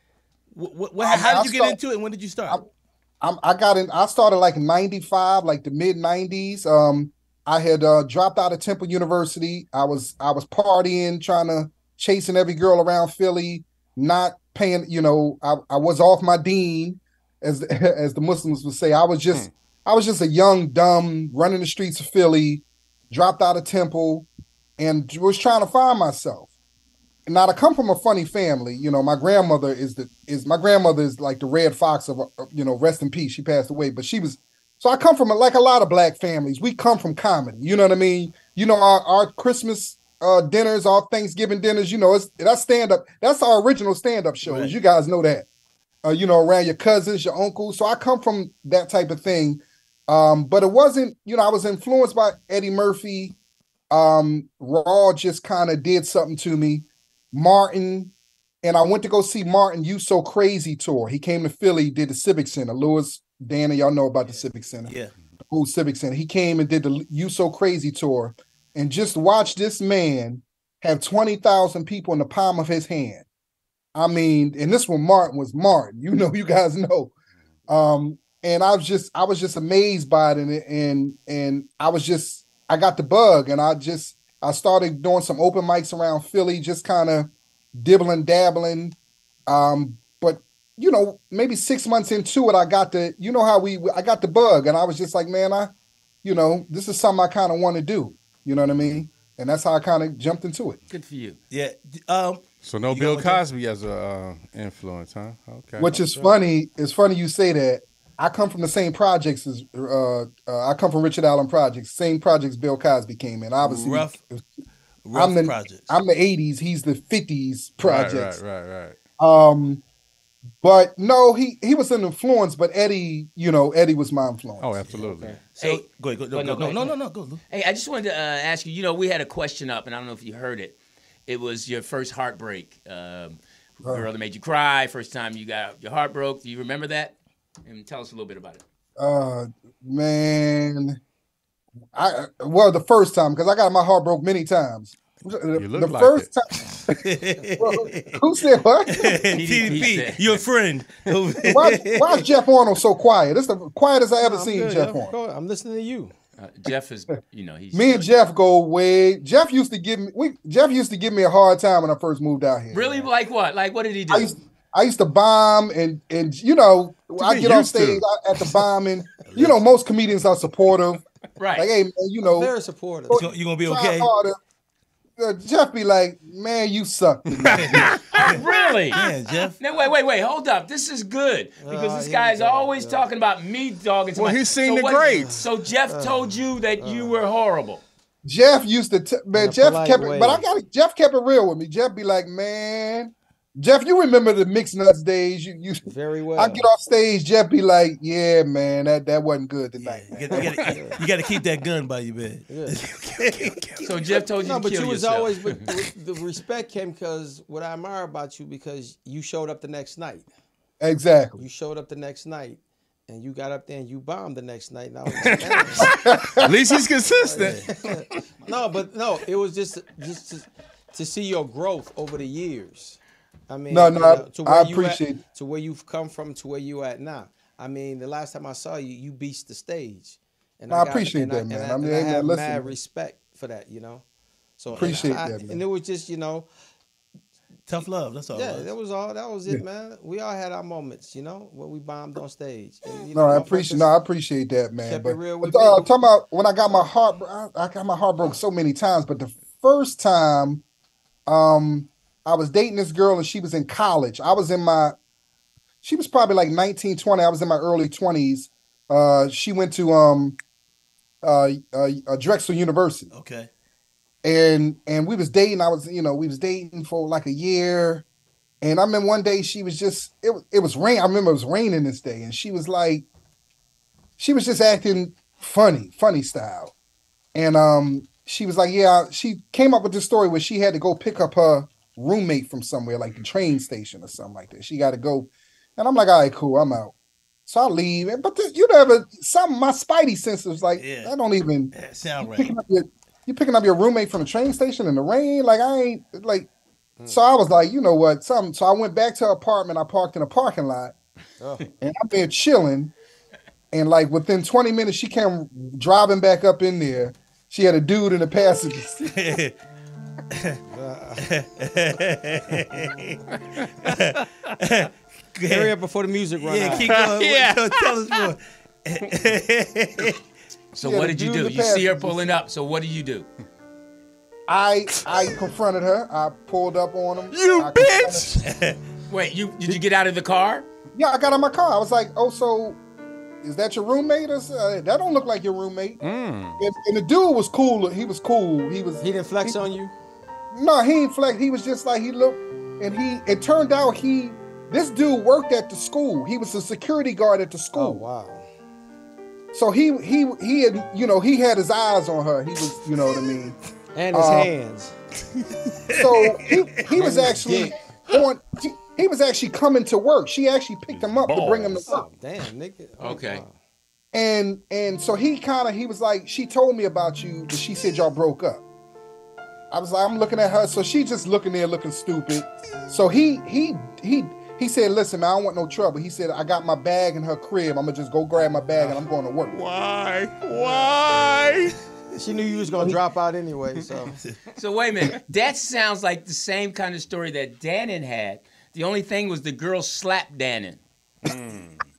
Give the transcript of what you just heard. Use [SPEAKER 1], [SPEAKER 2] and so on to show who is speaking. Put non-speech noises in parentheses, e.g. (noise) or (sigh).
[SPEAKER 1] What, what,
[SPEAKER 2] I-
[SPEAKER 1] how did
[SPEAKER 2] I
[SPEAKER 1] you get
[SPEAKER 2] start-
[SPEAKER 1] into it? and When did you start?
[SPEAKER 2] I'm, I got in. I started like '95, like the mid '90s. Um, I had uh, dropped out of Temple University. I was I was partying, trying to chasing every girl around Philly, not paying. You know, I, I was off my dean, as (laughs) as the Muslims would say. I was
[SPEAKER 1] Hmm.
[SPEAKER 2] just I was just a young dumb running the streets of Philly, dropped out of Temple, and was trying to find myself. Now I come from a funny family. You know, my grandmother is the is my grandmother is like the red fox of uh, you know, rest in peace. She passed away, but she was so I come from like a lot of black families. We come from comedy. You know what I mean? You know, our, our Christmas uh dinners, our Thanksgiving dinners, you know, it's that's stand up. That's our original stand up shows.
[SPEAKER 1] Right.
[SPEAKER 2] You guys know that. Uh, you know, around your cousins, your uncles. So I come from that type of thing. Um, but it wasn't, you know, I was influenced by Eddie Murphy. Um, Raw just kind of did something to me. Martin, and I went to go see Martin You So Crazy tour. He came to Philly, did the Civic Center. Lewis, Dana, y'all know about the Civic Center.
[SPEAKER 1] Yeah.
[SPEAKER 2] The Old Civic Center. He came and did the You So Crazy tour. And just watch this man have 20,000 people in the palm of his hand. I mean, and this one Martin was Martin. You know, (laughs) you guys know. Um, and I was just I was just amazed by it and and and I was just I got the bug and I just I started doing some open mics around Philly, just kind of dibbling, dabbling. Um, but you know, maybe six months into it, I got the you know how we I got the bug and I was just like, man, I you know, this is something I kind of want to do. You know what I mean? And that's how I kind of jumped into it.
[SPEAKER 3] Good for you.
[SPEAKER 1] Yeah. d- Um,
[SPEAKER 4] So no
[SPEAKER 1] got
[SPEAKER 4] Bill
[SPEAKER 1] one thing?
[SPEAKER 4] Cosby as a uh, influence, huh? Okay.
[SPEAKER 2] Which is funny. It's funny you say that. I come from the same projects as uh, uh, I come from Richard Allen projects. Same projects Bill Cosby came in. Obviously,
[SPEAKER 1] rough, rough
[SPEAKER 2] I'm the
[SPEAKER 1] projects.
[SPEAKER 2] I'm the '80s. He's the '50s projects.
[SPEAKER 4] Right, right, right.
[SPEAKER 2] Um, but no, he he was an influence, but Eddie, you know, Eddie was my influence.
[SPEAKER 4] Oh, absolutely.
[SPEAKER 1] so
[SPEAKER 3] Hey,
[SPEAKER 1] go ahead. Go,
[SPEAKER 3] oh, no,
[SPEAKER 1] no, no,
[SPEAKER 3] go
[SPEAKER 1] no,
[SPEAKER 3] ahead,
[SPEAKER 1] no,
[SPEAKER 3] go
[SPEAKER 1] no, no, go. Lou.
[SPEAKER 3] Hey, I just wanted to uh, ask you. You know, we had a question up, and I don't know if you heard it. It was your first heartbreak. Um, girl that made you cry. First time you got your heart broke. Do you remember that? And tell us a little bit about it.
[SPEAKER 2] Uh, man, I well the first time because I got my heart broke many times. The,
[SPEAKER 4] You look
[SPEAKER 2] the
[SPEAKER 4] like
[SPEAKER 2] first time. Well,
[SPEAKER 1] (laughs)
[SPEAKER 2] who said
[SPEAKER 4] (laughs)
[SPEAKER 2] what?
[SPEAKER 1] TDP, your friend.
[SPEAKER 2] Why, why is Jeff Arnold so quiet? It's the quietest I ever seen
[SPEAKER 5] good,
[SPEAKER 2] Jeff
[SPEAKER 5] yeah.
[SPEAKER 2] Arnold.
[SPEAKER 5] Go ahead. I'm listening to you.
[SPEAKER 3] Uh, Jeff is, you know,
[SPEAKER 2] (laughs)
[SPEAKER 3] he's
[SPEAKER 2] Me and Jeff go way. Jeff used to give me. We, Jeff used to give me a hard time when I first moved out here.
[SPEAKER 3] really like what? Like what did he do?
[SPEAKER 2] I used, I used to bomb and and you know
[SPEAKER 3] What you
[SPEAKER 2] I
[SPEAKER 3] mean
[SPEAKER 2] get on
[SPEAKER 3] used to?
[SPEAKER 2] stage
[SPEAKER 5] (laughs)
[SPEAKER 2] I- at the bombing. you know most comedians are supportive.
[SPEAKER 3] Right.
[SPEAKER 2] Like hey man, you know
[SPEAKER 5] very
[SPEAKER 6] (laughs)
[SPEAKER 5] supportive.
[SPEAKER 1] You gonna- you gonna be
[SPEAKER 2] try
[SPEAKER 1] okay?
[SPEAKER 2] harder. Uh, Jeff be like, man,
[SPEAKER 5] (laughs)
[SPEAKER 2] you suck.
[SPEAKER 3] (laughs) really?
[SPEAKER 1] Yeah, Jeff.
[SPEAKER 3] No, wait, wait, wait. Hold up. This is good because this
[SPEAKER 6] here
[SPEAKER 3] guy
[SPEAKER 6] we
[SPEAKER 3] is always talking about me dogging. somebody.
[SPEAKER 2] he's seen
[SPEAKER 3] So
[SPEAKER 2] the
[SPEAKER 3] what-
[SPEAKER 2] greats. Uh,
[SPEAKER 3] So Jeff told you that you were horrible.
[SPEAKER 2] Jeff used to t- man.
[SPEAKER 3] a
[SPEAKER 2] Jeff
[SPEAKER 3] polite
[SPEAKER 2] kept
[SPEAKER 3] way.
[SPEAKER 2] it, but I got Jeff kept it real with me. Jeff be like, man, Jeff, you remember the mixed nuts days? You
[SPEAKER 3] (laughs)
[SPEAKER 2] you
[SPEAKER 5] very well.
[SPEAKER 2] I get off stage, Jeff be like, yeah, man, that that wasn't good tonight.
[SPEAKER 1] (laughs) You gotta, you gotta- you gotta keep that gun by your bed.
[SPEAKER 3] So Jeff told you
[SPEAKER 5] no,
[SPEAKER 3] to
[SPEAKER 5] but
[SPEAKER 3] kill
[SPEAKER 5] you was
[SPEAKER 3] yourself.
[SPEAKER 5] always but
[SPEAKER 6] (laughs)
[SPEAKER 5] the respect came because what I admire about you because you showed up the next night.
[SPEAKER 2] Exactly.
[SPEAKER 5] You showed up the next night, and you got up there and you bombed the next night. And I was
[SPEAKER 6] (laughs)
[SPEAKER 5] like, "Damn."
[SPEAKER 4] At least
[SPEAKER 2] (laughs)
[SPEAKER 4] he's consistent.
[SPEAKER 5] no, but no, it was just just to, to see your growth over the years. I mean,
[SPEAKER 2] No, no,
[SPEAKER 5] you
[SPEAKER 2] I-
[SPEAKER 5] to where
[SPEAKER 2] I
[SPEAKER 5] you at-
[SPEAKER 2] appreciate-
[SPEAKER 5] to where you've come from to where you at now. I mean, the last time I saw you, you beast the stage.
[SPEAKER 2] No, I appreciate
[SPEAKER 5] and
[SPEAKER 2] that,
[SPEAKER 5] and
[SPEAKER 2] man.
[SPEAKER 5] and
[SPEAKER 2] I mean,
[SPEAKER 5] and I
[SPEAKER 2] amen.
[SPEAKER 5] have
[SPEAKER 2] Listen.
[SPEAKER 5] mad respect for that, you know. So and
[SPEAKER 2] Appreciate
[SPEAKER 5] I-
[SPEAKER 2] that, man.
[SPEAKER 5] And it was just, you know,
[SPEAKER 1] (laughs) Tough love. That's all. it
[SPEAKER 5] yeah,
[SPEAKER 1] was.
[SPEAKER 5] that was all. That was it,
[SPEAKER 2] Yeah.
[SPEAKER 5] man. We all had our moments, you know, when we bombed on stage. And, you
[SPEAKER 2] No,
[SPEAKER 5] know,
[SPEAKER 2] I
[SPEAKER 5] motherfuckers-
[SPEAKER 1] (laughs)
[SPEAKER 2] appreciate. No, I appreciate that, man.
[SPEAKER 5] kept
[SPEAKER 2] But
[SPEAKER 5] it real
[SPEAKER 2] but,
[SPEAKER 5] with
[SPEAKER 2] uh,
[SPEAKER 5] people.
[SPEAKER 2] talking about when I got my heart, bro- I, I got my heart broke so many times. But the first time, um, I was dating this girl and she was in college. I was in my, she was probably like 19, 20. I was in my early twenties. Uh, she went to um, uh, uh, uh, Drexel University
[SPEAKER 1] Okay.
[SPEAKER 2] and and we was dating. I was you know we was dating for like a year, and I remember one day she was just it was- it was rain. I remember it was raining this day, and she was like, she was just acting funny, funny style, and um she was like yeah she came up with this story where she had to go pick up her roommate from somewhere like the train station or something like that. She got to go, and I'm like all right cool I'm out. So I leave, and but the, you never some my spidey sense was like I don't even
[SPEAKER 1] sound
[SPEAKER 2] you
[SPEAKER 1] right.
[SPEAKER 2] picking up your you picking up your roommate from the train station in the rain. Like I ain't like.
[SPEAKER 3] Hmm.
[SPEAKER 2] So I was like, you know what, something. So I went back to her apartment. I parked in a parking lot,
[SPEAKER 6] Oh.
[SPEAKER 2] and I'm there chilling. And like within 20 minutes, she came driving back up in there. She had a dude in the passenger seat.
[SPEAKER 3] (laughs)
[SPEAKER 5] Hurry up before the music runs
[SPEAKER 1] Yeah,
[SPEAKER 5] out. (laughs)
[SPEAKER 1] keep (laughs) going.
[SPEAKER 3] Yeah.
[SPEAKER 1] Tell- Tell us more.
[SPEAKER 3] So
[SPEAKER 2] Yeah,
[SPEAKER 3] what
[SPEAKER 2] the
[SPEAKER 3] did you
[SPEAKER 2] dude
[SPEAKER 3] do?
[SPEAKER 2] in
[SPEAKER 3] You
[SPEAKER 2] the
[SPEAKER 3] see her
[SPEAKER 2] passenger
[SPEAKER 3] pulling up. So what do you do?
[SPEAKER 2] I I confronted her. I pulled up on him.
[SPEAKER 3] You
[SPEAKER 2] I
[SPEAKER 3] bitch! (laughs) Wait, you did you get out of the car?
[SPEAKER 2] Yeah, I got in my car. I was like, oh, so is that your roommate? Or, s- uh, that don't look like your roommate. And, and the dude was cool. He was cool. He was.
[SPEAKER 5] He didn't flex on you.
[SPEAKER 2] No, he ain't flex. He was just like he looked, and he. It turned out he. This dude worked at the school. He was a security guard at the school. Oh
[SPEAKER 5] wow.
[SPEAKER 2] So he he he had you know he had his eyes on her. He was you know what I mean.
[SPEAKER 5] (laughs) And his
[SPEAKER 2] Uh,
[SPEAKER 5] hands.
[SPEAKER 2] So
[SPEAKER 5] (laughs)
[SPEAKER 2] he he was
[SPEAKER 5] And his
[SPEAKER 2] actually
[SPEAKER 5] dick.
[SPEAKER 2] on. He, he was actually coming to work. She actually picked him up to bring him to work.
[SPEAKER 5] Damn, nigga. Oh,
[SPEAKER 3] Okay.
[SPEAKER 2] and and so he kind of he was like she told me about you but she said y'all broke up i was like i'm looking at her so she just looking there looking stupid so he he he he said listen man i don't want no trouble he said i got my bag in her crib i'm gonna just go grab my bag and i'm going to work
[SPEAKER 4] why why
[SPEAKER 5] She knew you was gonna drop out
[SPEAKER 3] (laughs)
[SPEAKER 5] anyway, so
[SPEAKER 3] So wait a minute. That sounds like the same kind of story that Dannon had. The only thing was the girl slapped Dannon.
[SPEAKER 2] Mm.